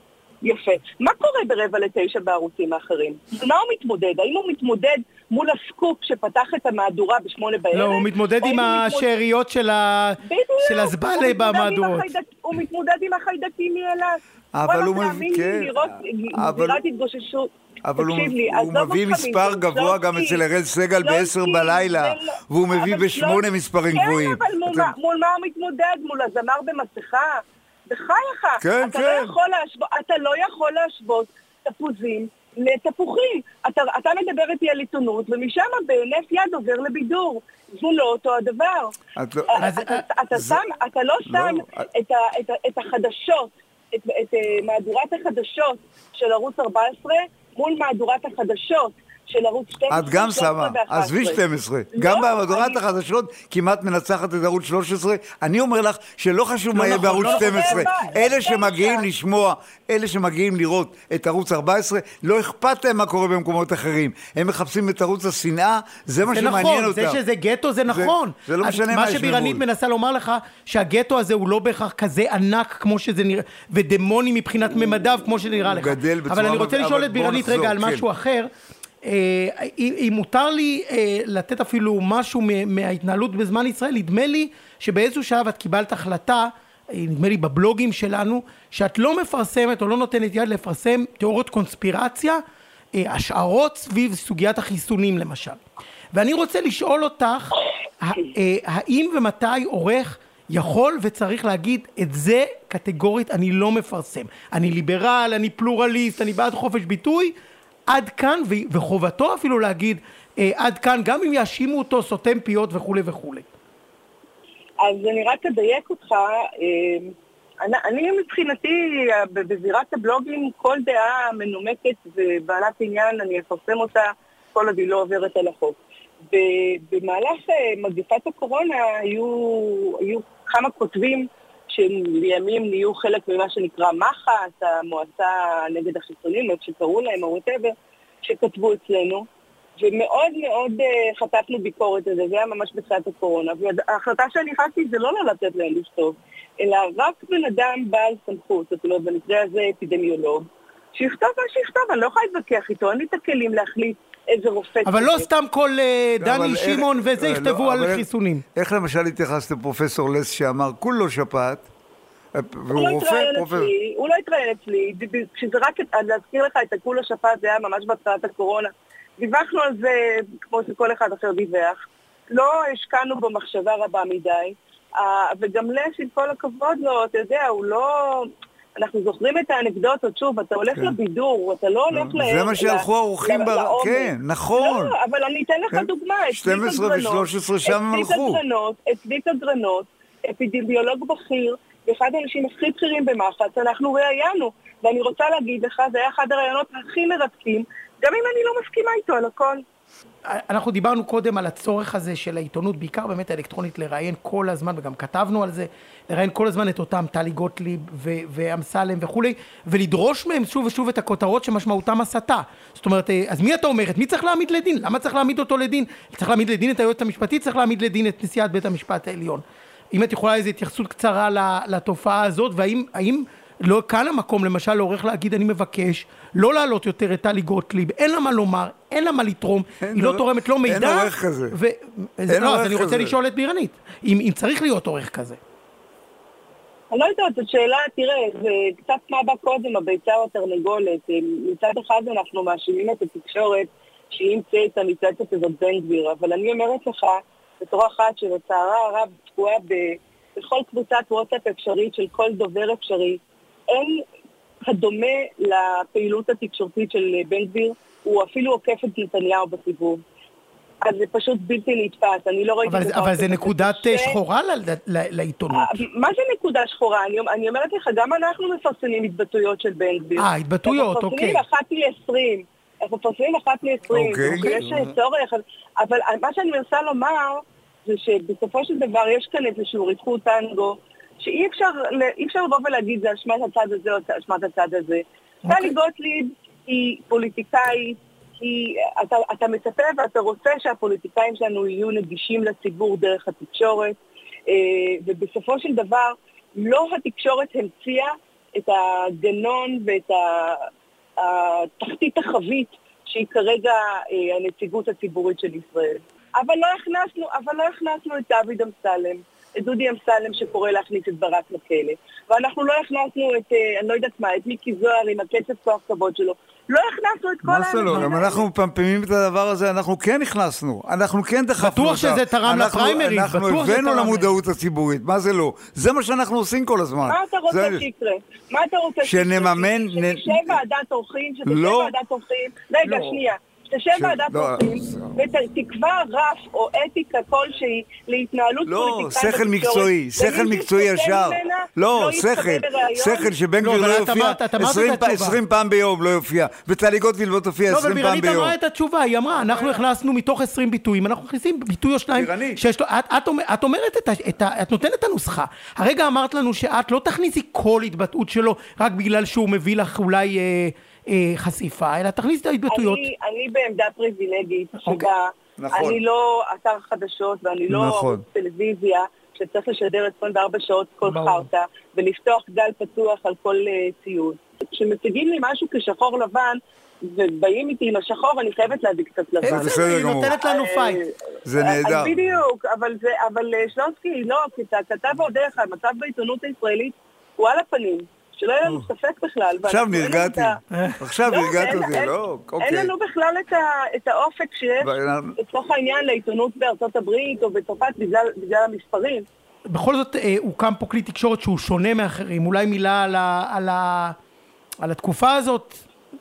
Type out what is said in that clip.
יפה. מה קורה ברבע לתשע בערוצים האחרים? מה הוא מתמודד? האם הוא מתמודד מול הסקופ שפתח את המהדורה בשמונה בערב? לא, הוא מתמודד עם השאריות של הזבלה במהדורות. הוא מתמודד עם החיידקים מאילת. אבל הוא מביא, כן. אבל הוא, הוא מביא מספר גבוה גם אצל אראל סגל ב-10 בלילה, והוא מביא בשמונה מספרים גבוהים. כן, אבל מול מה הוא מתמודד? מול הזמר במסכה? בחייך, כן, אתה, כן. לא יכול להשוות, אתה לא יכול להשוות תפוזים לתפוחים. אתה, אתה מדבר איתי על עיתונות, ומשם בהינף יד עובר לבידור. זה לא אותו הדבר. את לא, אתה, אתה, אתה, זה- שם, אתה לא שם לא, את, ה, את, ה, את החדשות, את, את אה, מהדורת החדשות של ערוץ 14 מול מהדורת החדשות של ערוץ 12, את גם 13 שמה, ו-11. עזבי 12. לא, גם במהדורת אני- החדשות כמעט מנצחת את ערוץ 13. אני אומר לך שלא חשוב מה יהיה נכון, בערוץ לא נכון. 12. אלה. שמגיעים לשמוע, אלה שמגיעים לראות את ערוץ 14, לא אכפת להם מה קורה במקומות אחרים. הם מחפשים את ערוץ השנאה, זה מה זה שמעניין נכון, אותם. זה שזה גטו זה נכון. זה לא משנה מה מה יש שבירנית ממול. מנסה לומר לך, שהגטו הזה הוא לא בהכרח כזה ענק כמו שזה נראה, ודמוני מבחינת ממדיו כמו שנראה לך. גדל בצורה אבל אני רוצה לשאול את בירנית רגע על כן. משהו אחר. אה, אם מותר לי אה, לתת אפילו משהו מההתנהלות בזמן ישראל, נדמה לי שבאיזשהו שלב את קיבלת החלטה, אה, נדמה לי בבלוגים שלנו, שאת לא מפרסמת או לא נותנת יד לפרסם תיאוריות קונספירציה, השערות סביב סוגיית החיסונים למשל. ואני רוצה לשאול אותך, האם ומתי עורך יכול וצריך להגיד את זה קטגורית אני לא מפרסם. אני ליברל, אני פלורליסט, אני בעד חופש ביטוי, עד כאן, וחובתו אפילו להגיד אה, עד כאן, גם אם יאשימו אותו סותם פיות וכולי וכולי. אז אני רק אדייק אותך, אה, אני, אני מבחינתי, אה, בזירת הבלוגים, כל דעה מנומקת ובעלת עניין, אני אפרסם אותה כל עוד היא לא עוברת על החוק. במהלך מגפת הקורונה היו, היו כמה כותבים שלימים נהיו חלק ממה שנקרא מח"ץ, המועצה נגד החיסונים, איך שקראו להם, או וואטאבר, שכתבו אצלנו. ומאוד מאוד uh, חטפנו ביקורת על זה, זה היה ממש בתחילת הקורונה. וההחלטה שאני החלטתי זה לא לא לתת להם לכתוב, אלא רק בן אדם בעל סמכות, זאת אומרת, במקרה הזה אפידמיולוג, שיכתוב מה שיכתוב, אני לא יכולה להתווכח איתו, אין לי את הכלים להחליט איזה רופא... אבל לא. סתם כל אה, דני שמעון וזה אה, יכתבו לא, על חיסונים. איך למשל התייחסת לפרופסור לס שאמר, כולו שפעת, אה, הוא והוא לא רופא, פרופסור... אצלי, הוא לא התראיין אצלי, כשזה רק, להזכיר לך את הכולה שפעת, זה היה ממש בהתחלת הקורונה. דיווחנו על זה כמו שכל אחד אחר דיווח. לא השקענו במחשבה רבה מדי, וגם לס, עם כל הכבוד לו, אתה יודע, הוא לא... אנחנו זוכרים את האנקדוטות, שוב, אתה הולך כן. לבידור, אתה לא הולך ל... זה מה שהלכו האורחים בר... כן, נכון. לא, אבל אני אתן לך כן. דוגמה. את 12 צביקה גרנות- ו-13 שם הם הלכו. גרנות, את צביקה גרנות, אפידמיולוג בכיר, ואחד האנשים הכי בכירים במח"ץ, אנחנו ראיינו. ואני רוצה להגיד לך, זה היה אחד הראיונות הכי מרתקים, גם אם אני לא מסכימה איתו על הכל. אנחנו דיברנו קודם על הצורך הזה של העיתונות, בעיקר באמת האלקטרונית, לראיין כל הזמן, וגם כתבנו על זה, לראיין כל הזמן את אותם טלי גוטליב ואמסלם וכולי, ולדרוש מהם שוב ושוב את הכותרות שמשמעותם הסתה. זאת אומרת, אה, אז מי אתה אומר? את מי צריך להעמיד לדין? למה צריך להעמיד אותו לדין? צריך להעמיד לדין את היועצת המשפטית, צריך להעמיד לדין את נשיאת בית המשפט העליון. אם את יכולה איזו התייחסות קצרה לתופעה הזאת, והאם האם לא כאן המקום למשל לעורך להגיד אני מבקש לא להעלות יותר את טלי גוטליב, אין לה מה לומר, אין לה מה לתרום, היא לא תורמת לא מידע. אין עורך כזה. ו... אין לא, אז אני רוצה כזה. לשאול את בירנית, אם, אם צריך להיות עורך כזה. אני לא יודעת, זו שאלה, תראה, זה קצת מה בא קודם, הביצה או התרנגולת. מצד אחד אנחנו מאשימים את התקשורת שהיא המצאה את המצלצת הזאת בן גביר, אבל אני אומרת לך, בתור אחת שלצערה הרב תקועה ב- בכל קבוצת וואטסאפ אפשרית של כל דובר אפשרי, אין הדומה לפעילות התקשורתית של בן גביר, הוא אפילו עוקף את נתניהו בסיבוב. אז זה פשוט בלתי נתפס, אני לא ראיתי... אבל, אבל זה נקודת קשה. שחורה ל, ל, לעיתונות. אה, מה זה נקודה שחורה? אני, אני אומרת לך, גם אנחנו מפרסמים התבטאויות של בן גביר. אה, התבטאויות, אוקיי. אנחנו מפרסמים אחת ל-20. אנחנו מפרסמים אחת ל-20. אוקיי. יש צורך, אבל מה שאני מנסה לומר, זה שבסופו של דבר יש כאן איזשהו ריחוד טנגו, שאי אפשר, אפשר לבוא ולהגיד זה אשמת הצד הזה או אשמת הצד הזה. טלי אוקיי. גוטליב היא פוליטיקאית כי אתה, אתה מצפה ואתה רוצה שהפוליטיקאים שלנו יהיו נגישים לציבור דרך התקשורת, אה, ובסופו של דבר לא התקשורת המציאה את הגנון ואת התחתית החבית שהיא כרגע אה, הנציגות הציבורית של ישראל. אבל לא הכנסנו, אבל לא הכנסנו את דוד אמסלם, את דודי אמסלם שקורא להכניס את ברק לכלא. ואנחנו לא הכנסנו את, אה, אני לא יודעת מה, את מיקי זוהר עם הקצב כוח כבוד שלו. לא הכנסנו את כל האנשים. מה זה לא? גם אנחנו מפמפמים את הדבר הזה, אנחנו כן הכנסנו. אנחנו כן דחפנו אותה. בטוח שזה תרם לפריימריז, אנחנו הבאנו למודעות הציבורית, מה זה לא? זה מה שאנחנו עושים כל הזמן. מה אתה רוצה שיקרה? מה אתה רוצה שיקרה? שנממן... שתשב ועדת עורכים, שתשב לא. ועדת עורכים. רגע, לא. שנייה. תשב ועדת לא, עורכים ותקבע רף או אתיקה כלשהי להתנהלות פוליטיקאית. לא, שכל מקצועי, שכל מקצועי ישר. לא, שכל, שכל שבן גביר לא יופיע 20 פעם ביום, לא יופיע. וטלי גוטוויל לא תופיע 20 פעם ביום. לא, אבל בירנית אמרה את התשובה, היא אמרה, אנחנו הכנסנו מתוך 20 ביטויים, אנחנו מכניסים ביטוי או שניים. את אומרת, את נותנת את הנוסחה. הרגע אמרת לנו שאת לא תכניסי כל התבטאות שלו רק בגלל שהוא מביא לך אולי... אה, אה, חשיפה, אלא תכניס את ההתבטאויות. אני, אני בעמדה פריבילגית. אוקיי. שבה נכון. אני לא אתר חדשות ואני לא נכון. טלוויזיה, שצריך לשדר 24 שעות כל חרטא, ולפתוח גל פתוח על כל uh, ציוד. כשמציגים לי משהו כשחור לבן, ובאים איתי עם השחור, אני חייבת להביא קצת לבן. בסדר גמור. היא נותנת לנו אה, פייט. זה נהדר. בדיוק, אבל, זה, אבל שלונסקי, לא, כי אתה כתב עוד איך, המצב בעיתונות הישראלית הוא על הפנים. שלא יהיה לנו ספק בכלל. עכשיו נרגעתי, עכשיו לא, נרגעת אותי, לא, אוקיי. אין לנו בכלל את האופק שיש לצורך העניין לעיתונות בארצות הברית או בצרפת בגלל המספרים. בכל זאת אה, הוקם פה כלי תקשורת שהוא שונה מאחרים, אולי מילה על, ה, על, ה, על התקופה הזאת,